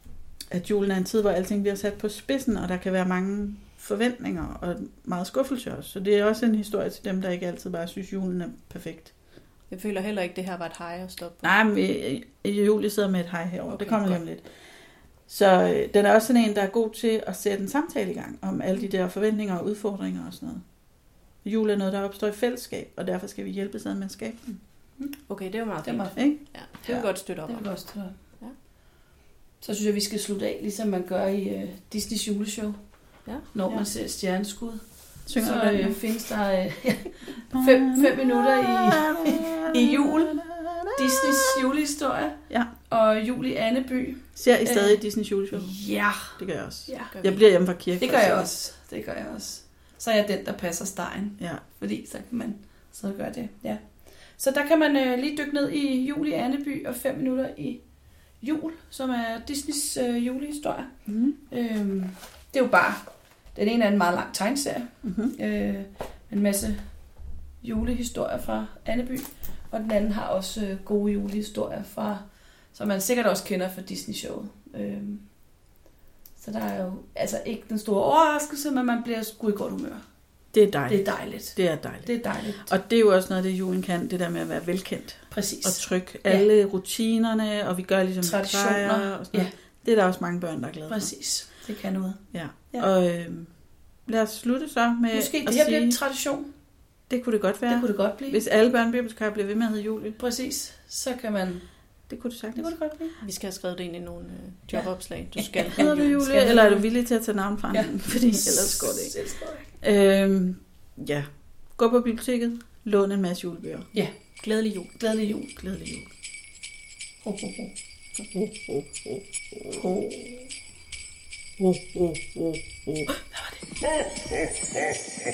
at julen er en tid, hvor alting bliver sat på spidsen, og der kan være mange forventninger og meget skuffelse også. Så det er også en historie til dem, der ikke altid bare synes, julen er perfekt. Jeg føler heller ikke, at det her var et hej at stoppe på. Nej, men øh, øh, Julie sidder med et hej herovre. Okay, Okay, det kommer lige om godt. lidt. Så øh, den er også sådan en, der er god til at sætte en samtale i gang om alle de der forventninger og udfordringer og sådan noget. Jul er noget, der opstår i fællesskab, og derfor skal vi hjælpe sådan med at skabe den. Okay, det er jo meget Det er fint. meget Ikke? Ja, det vil Ja. ja. godt støtte op Det om. vil jeg også til dig. Ja. Så synes jeg, vi skal slutte af, ligesom man gør i uh, Disneys juleshow. Ja. Når man Ja. ser stjerneskud, Synger så den, øh, findes der øh, fem- fem minutter i- i jul. Disneys julehistorie Ja. og jul i Anneby. Ser I stadig Disney's juleshow? Ja. Det gør jeg også. Øh. ja, Jeg bliver hjemme fra kirke. det for gør at se jeg også. Det gør jeg også. Så er jeg den, der passer stegen, Ja. fordi så kan man så gøre det. Ja. Så der kan man øh, lige dykke ned i jul i Anneby og fem minutter i jul, som er Disneys øh, julehistorie. Mm. Øhm, det er jo bare, den ene er en meget lang tegneserie, Mm-hmm. øh, med en masse julehistorier fra Anneby, og den anden har også øh, gode julehistorier fra, som man sikkert også kender fra Disney-showet. Øhm, så der er jo altså ikke den store overraskelse, men man bliver sgu i godt humør. Det er dejligt. Det Det, er dejligt. det er dejligt. Det er dejligt. Og det er jo også noget, det julen kan, det der med at være velkendt Præcis. og tryg. Alle rutinerne, og vi gør ligesom vi Traditioner. plejer og sådan Ja. noget. Det er der også mange børn, der er glade for. Præcis. Det kan noget. Ja. Ja. Og øh, lad os slutte så med Måske at det her Øh, sige, bliver en tradition. det kunne det godt Det være. kunne det godt blive. Hvis alle børnebibelskar bliver ved med at hedde Julie, Præcis. Så kan man... det kunne det sagtens. Det kunne det godt blive. Vi skal have skrevet det ind i nogle øh, jobopslag. Du skal Hedder du Julie. Julie, Skal- eller er du villig til at tage navnforandringen? Ja. Fordi ellers går det ikke. Øhm, ja. Gå på biblioteket, lån en masse julebøger. Glædelig jul. Glædelig jul. Glædelig jul. Ho, ho, ho. Ho, ho, ho, ho. Ho, ho, ho, ho. Hvad var